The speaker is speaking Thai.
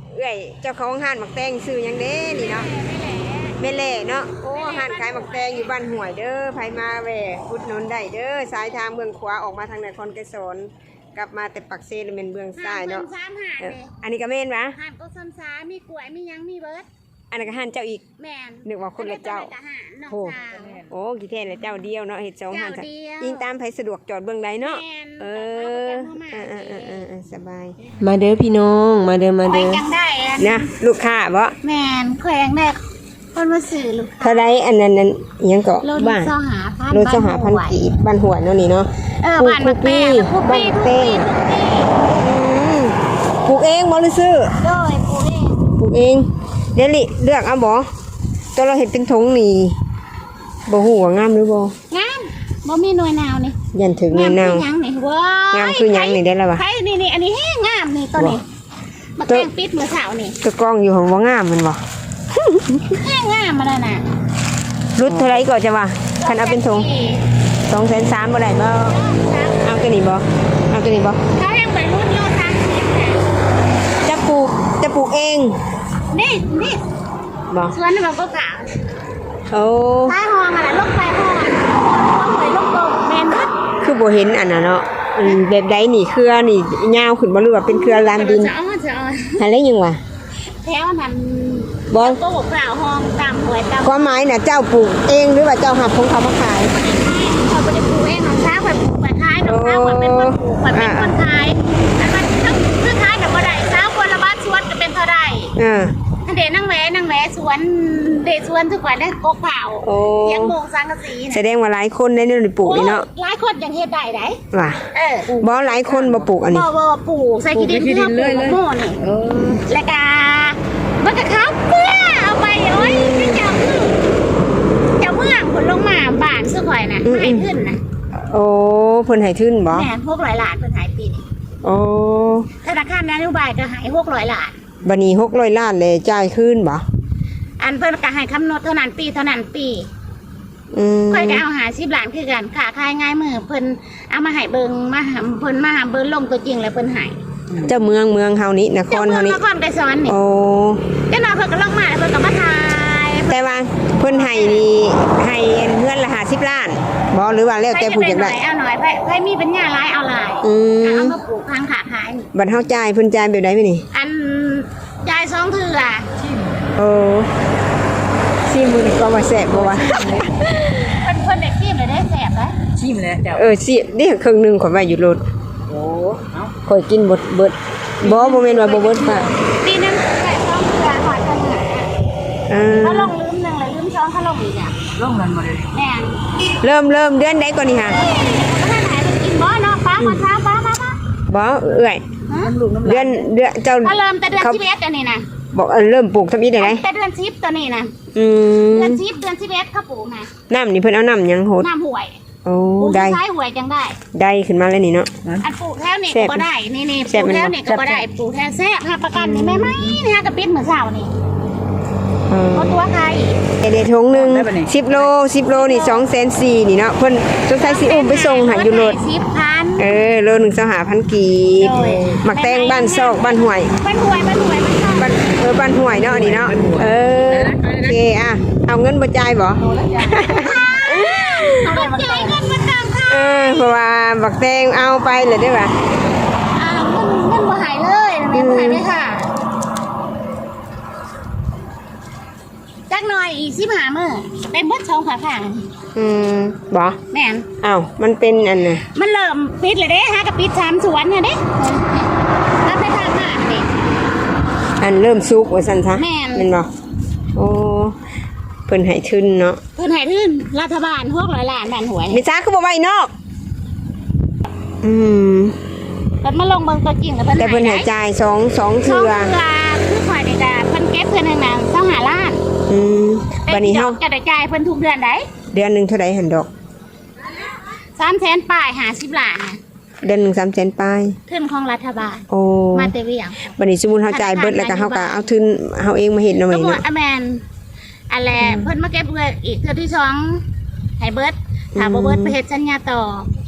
เอ้ยเจ้าของห้านหมักแตงซื้อหยังเด้นี่เนาะแม่เล่เนาะโอ้ห้านขายหมักแตงอยู่บ้านห้วยเด้อไผมาแหวพุดหนนได้เด้อสายทางเมืองขวาออกมาทางนครไกรสอนกลับมาแต่ปักเซเลยเป็นเมืองซ้ายเนาะสามหาดเออเลยอันนี้ก็แม่นวะหาดก็ซ้ำซ้ามีกล้วยมีหยังมีเบิร์ด อันนั้นก็ห้านเจ้าอีก แมนนึกว่าคนละเจ้าอันนี้ก็หารน้องโอ้สาวโอ้กี่แท่ละเจ้าเดียวเนาะเฮ็ดสองห้านเจ้าเดียวยิงตามไผสะดวกจอดเบื้องใดเนาะแม่นเออเออเออเออเออเออสบาย มาเด้อพี่น้อง มาเด้อมาแขวเด้งอยังได้อะนะ ลูกค้าบ่แมนแขวงได้คนมาสื่อลูกเท่าไรอันนั้นนั้นอิหยังก็โลดบ้านเจ้าหาพันโลเจ้าหาพันกีบบ้านหัวเนาะนี่เนาะ เออบ้านมันแปลกทุกปีทุกปีทุกปีอืมปลูกเองบ่หรือซื้อโดยปูเองปลูกเอง เดี๋ยวลิเลือกเอาบ่ตัวเราเห็นเป็นทงนี่บ่ฮู้ว่างามหรือบ่งามบ่มีหน่วยหนาวนี่ยันถึงในแนวคือหยังนี่ว้ายงามคือหยังนี่ได้แล้ววะใครนี่นี่อันนี้แห้งงามนี่ตัวนี้มาตัวแต่งปิดเมื่อเช้านี่ตัวกล้องอยู่ของบ่งามแมันบ่แห้งงามมาแล้วน่ะรุดเท่าไรก็จะว่าคันเอาเป็นทง2,300บ่ได้บ่เอาตัวนี้บ่เอาตัวนี้บ่เขายังไปรุ่นโลทางสิบน่ะจะปลูกจะปลูกเอง นี่นี่บ่สวนมันก็ขาวโอ้ใต้ห้องอะไรลูกใต้ห้องห้องเลยลูกโป่งแมนบัดคือบ่เห็นอันน่ะเนาะอืมแบบใดนี่เครือนี่ยาวขึ้นบ่หรือว่าเป็นเครือลานดินจะเอาจะเอาอะไรยังวะแถวนั้นบอลก็บอกกล่าวห้องตามหวยตามความหมายน่ะเจ้าปลูกเองหรือว่าเจ้าหับของเขามาขายเขาไปปลูกเองน้องสาวไปปลูกไปขายน้องสาวไปเป็นคนปลูกไปเป็นคนข อ่า เดนั่งแหวนั่งแหวสวนเดสวนทุกวันได้กกเผาโอ้เลี้ยงโมงสังกะสีแสดงว่าหลายคนได้เนี่ยปลูกนี่เนาะหลายคนยังเฮ็ดได้ไดว่ะเออบ่หลายคนบ่ปลูกอันนี้บ่บ่ปลูกใส่ขี้ดินเพื่อปลูกมะม่วงนี่แล้วก็มันก็ครับเพื่อเอาไปโอ้ยไม่เจ้าคือเจ้าเมืองผลลงมาบ้านสุข่อยน่ะให้ขึ้นน่ะโอ้เพิ่นให้ทุนบ่แม่พวกร้อยล้านเพิ่นหายปีนี้โอ้ธนาคารนโยบายก็ใหายหกร้อยล้าน บัดนี้600ล้านเลยจ่ายคืนบ่อันเพิ่นก็ให้คำนวณเท่านั้นปีเท่านั้นปีอืมค่อยก็เอาหาสิบล้านคือกันค่ะขายง่ายมือเพิ่นเอามาให้เบิ่งมาหาเพิ่นมาหาเบิ่งลงตัวจริงแล้วเพิ่นให้เจ้าเมืองเมืองเฮานี่นคเจ้ารเมือเฮางนี่นครไกรสอนนี่โอ้เจ้าน้อยเพิ่นก็ลงมาแล้วเพิ่นก็มาถ่ายแต่ว่าเพิ่นให้นี่ให้เงินละ50ล้านบ่หรือว่าแล้วแต่ผู้อยากได้เอาหน่อยไผไผมีปัญญาหลายเอาหลายอืเอามมาปลูกทางขาขายนี่บัดเฮาจ่ายเพิ่นจ่ายแบบใดแม่นี่อัน ยายสองเถื่อโอ้ซีมือนี่ก็ว่าแซ่บบ่วะเพิ่นเพิ่นได้ซีมเลยได้แสบเลยชิมแล้วเจ้าเออสินี่ครึ่งหนึงข่อยไว้อยู่รถโอ้เอ้าข่อยกินเบดเบิดบ่บ่แม่นว่าบ่เบิดป่ะปีนึงได้สองเถื่อหอยกันเหนื่อยเออเขาลงลืมหนึ่งเลยลืมสองเขาลงอีกอะลงเงินหมดเลยแม่นเริ่มเริ่มเดือนใดก่อนนี่ฮะก็ท่านหายไปกินบ่เนาะป้ามาช้าป้าป้าป้าบ่เอ้ย น้ำลูกน้ำเดือนเดือนเจ้าเขาเริ่มแต่เดือนเขาสิบเอ็ดอันนี้นะบอกเออเริ่มปลูกทำอีได้ไดแต่เดือนสิบตัวนี้นะอืมเดือนสิบเดือนสิบเอ็ดเขาปลูกนะน้ำนี่เพิ่นเอาน้ำหยังโหดน้ำห่วยโอ้ปลูกได้ซ้ายห่วยจังได้ ได้ขึ้นมาแล้วนี่เนาะ อันปลูกแถวนี่แซ่ก็บบ่ได้นี่นี่แซ่ปบลูกมันแถวนี่ก็บ่ได้ปลูกแถวแซ่บห้าประกันนี่แม่ไหมนี่ฮะกระปิดเหมือนเสานี่ เออเพราะตัวใครเดทงหนึง10โล10โลนี่2,400,000นี่เนาะเพิ่นสงสัยสิอุ้มไปส่งให้อยู่รถสิบพันเออโลหนึง25,000กีบโดยหมักแตงบ้านซอกบ้านห้วยบ้านห่วยบ้านห่วยบ้านห่วยบ้านเออบ้านห้วยเนาะอันนี่เนาะเออโอเคอะเอาเงินบ่จ่ายบ่ตกใจเงินมาตามค่ะเออเพราะว่าบักแตงเอาไปเลยได้ป่ะอ่าเงินเงินบ่หายเลยนะแม่บ่หายเลยค่ะ จักหน่อยอีกสิบห้ามื้อเป็นเบิดสองฝาฝางอืมบ่แม่นอ้าวมันเป็นอันน่ะมันเริ่มปิดเลยเด้ฮะกับปิดสามสวนเนี่ยเด้รับไปทางหาดนี่อันเริ่มสุกว่าซั่นซะแม่น นบ่โอ้เพิ่นให้ทุนเนาะเพิ่นให้ขึ้นรัฐบาลพวกร้อยล้านบ้านหวยมีซ่าคือบ่ไว้นอก อืม เพิ่นมาลงเบิ่งตัวจริงแล้วเพิ่นแต่เพิ่นให้ได้จ่ายสองสองสอเทื่งอเทื่อคือข่อยนี่ก็เพิ่นเก็บเพิ่นให้นางเจ้าหาล้าน อืมบัดนี้เฮาจะได้จ่ายเพิ่นทุกเดือนได้เดือนหนึงเท่าใดหั่นดอก300,000ป้าย50ล้านน่ะเดือนหนึง300,000ปลายทุนของรัฐบาล โอ้มาแต่เวียง บัดนี้สมมุติเฮาจ่ายเบิดแล้วก็เฮาก็เอาทุนเฮาเองมาเฮ็ดเนาะสแม่มมุเนาะติอแมนอะไรเพิ่นมาเก็บเงินอีกเทื่อที่สองให้เบิร์ดถามบ่เบิร์ดไปเฮ็ดสัญญาต่อ